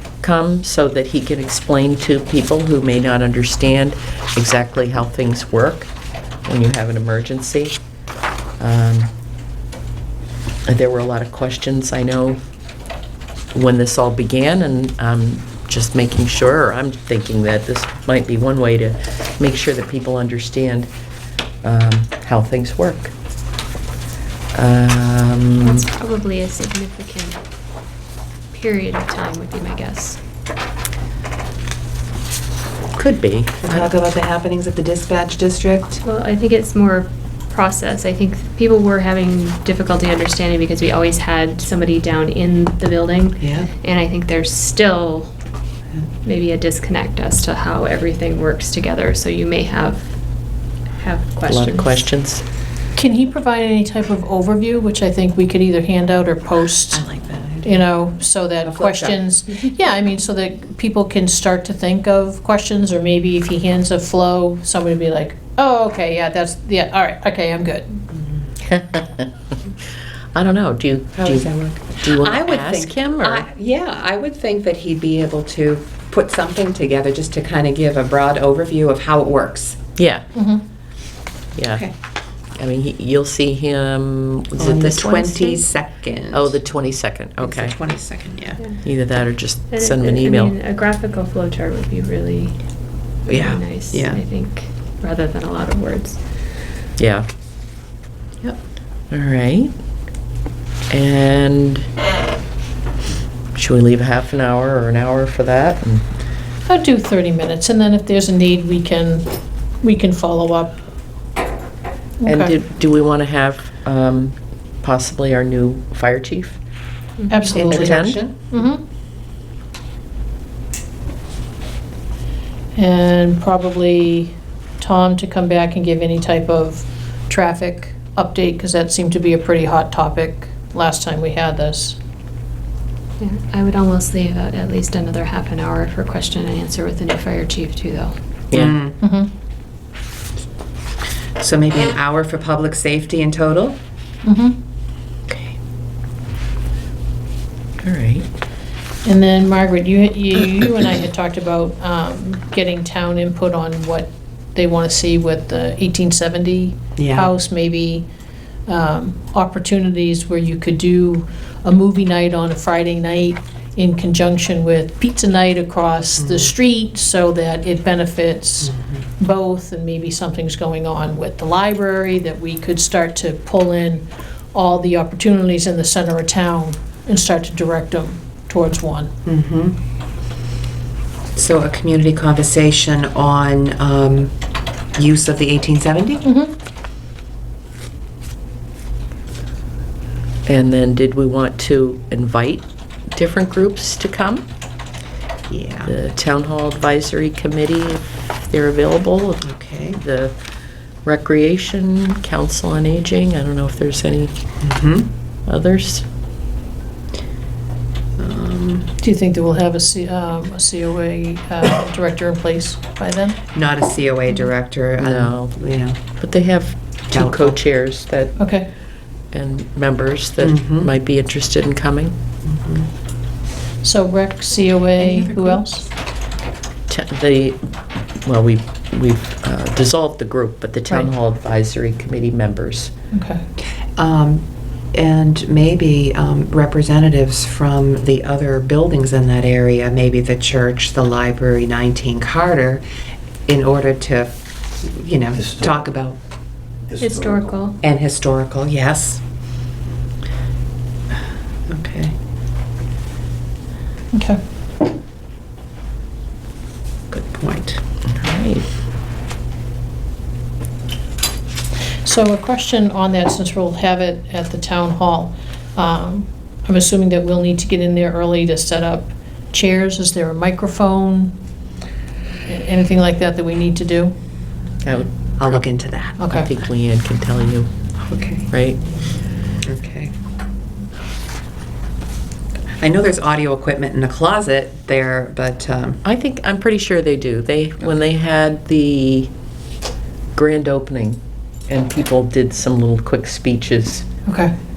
come so that he can explain to people who may not understand exactly how things work when you have an emergency. Um, There were a lot of questions, I know, when this all began, and I'm just making sure, or I'm thinking that this might be one way to make sure that people understand um, how things work. Um, That's probably a significant period of time, would be my guess. Could be. We Talk about the happenings at the dispatch district. Well, I think it's more process. I think people were having difficulty understanding because we always had somebody down in the building. Yeah. And I think there's still maybe a disconnect as to how everything works together, so you may have, have A questions. lot of questions. Can he provide any type of overview, which I think we could either hand out or post, I like that idea. you know, so A that flip chart. questions, yeah, I mean, so that people can start to think of questions, or maybe if he hands a flow, somebody would be like, oh, okay, yeah, that's, yeah, all right, okay, I'm good. I don't know, do you, How do you, does that work? do you want I to would ask think- him, or? I- Yeah, I would think that he'd be able to put something together just to kind of give a broad overview of how it works. Yeah, Mm-hmm. Mhm. yeah. I mean, he- you'll see him, is On it the this Wednesday? 22nd. Oh, the 22nd, It's the okay. 22nd, yeah. Yeah. Either that or just And send him it- an I mean, uh, email. A graphical flow chart would be really, really Yeah, nice, yeah. I think, rather than a lot of words. Yeah, Yep. all right. And should we leave a half an hour or an hour for that? And- I'll do 30 minutes, and then if there's a need, we can, we can follow up. And Okay. do- do we want to have um, possibly our new fire chief? Absolutely. Attend? Introduction? Mhm. And probably Tom to come back and give any type of traffic update, because that seemed to be a pretty hot topic last time we had this. Yeah, I would almost leave out at least another half an hour for question and answer with the new fire chief too, though. Yeah, Mm. Mhm. So maybe an hour for public safety in total? Mhm. okay. All right. And then Margaret, you, you you and I had talked about um, getting town input on what they want to see with the 1870 Yeah. house, maybe um, opportunities where you could do a movie night on a Friday night in conjunction with pizza night across the street so that it benefits both, and maybe something's going on with the library, that we could start to pull in all the opportunities in the center of town and start to direct them towards one. Mm-hmm. So a community conversation on um, use of the 1870? And then did we want to invite different groups to come? Yeah. The Town Hall Advisory Committee, if they're available, Okay. the Recreation, Council on Aging, I don't know if there's any Mm-hmm. others. Um, Do you think that we'll have a C- um, a COA uh, director in place by then? Not a COA director. um, No. You know, But they have two Doubtful. co-chairs that, Okay. Mm-hmm. and members that Mhm. might be interested in coming. Mm-hmm. So rec, Any COA, other who else? T- The, well, we, we've uh, dissolved the group, but the Town Right. Hall Advisory Committee members. Okay. um, and maybe um, representatives from the other buildings in that area, maybe the church, the library, 19 Carter, in order to, you know, Histor- talk about, Historical. and historical, yes. Okay. Okay. Good point. All right. So a question on that, since we'll have it at the town hall. Um, I'm assuming that we'll need to get in there early to set up chairs. Is there a microphone? A- Anything like that that we need to do? I would- I'll look into that. I Okay. think Leanne can tell you, Okay. right? Okay. I know there's audio equipment in the closet there, but, um, I think, I'm pretty sure they do. They, when they had the grand opening and people did some little quick speeches, Okay.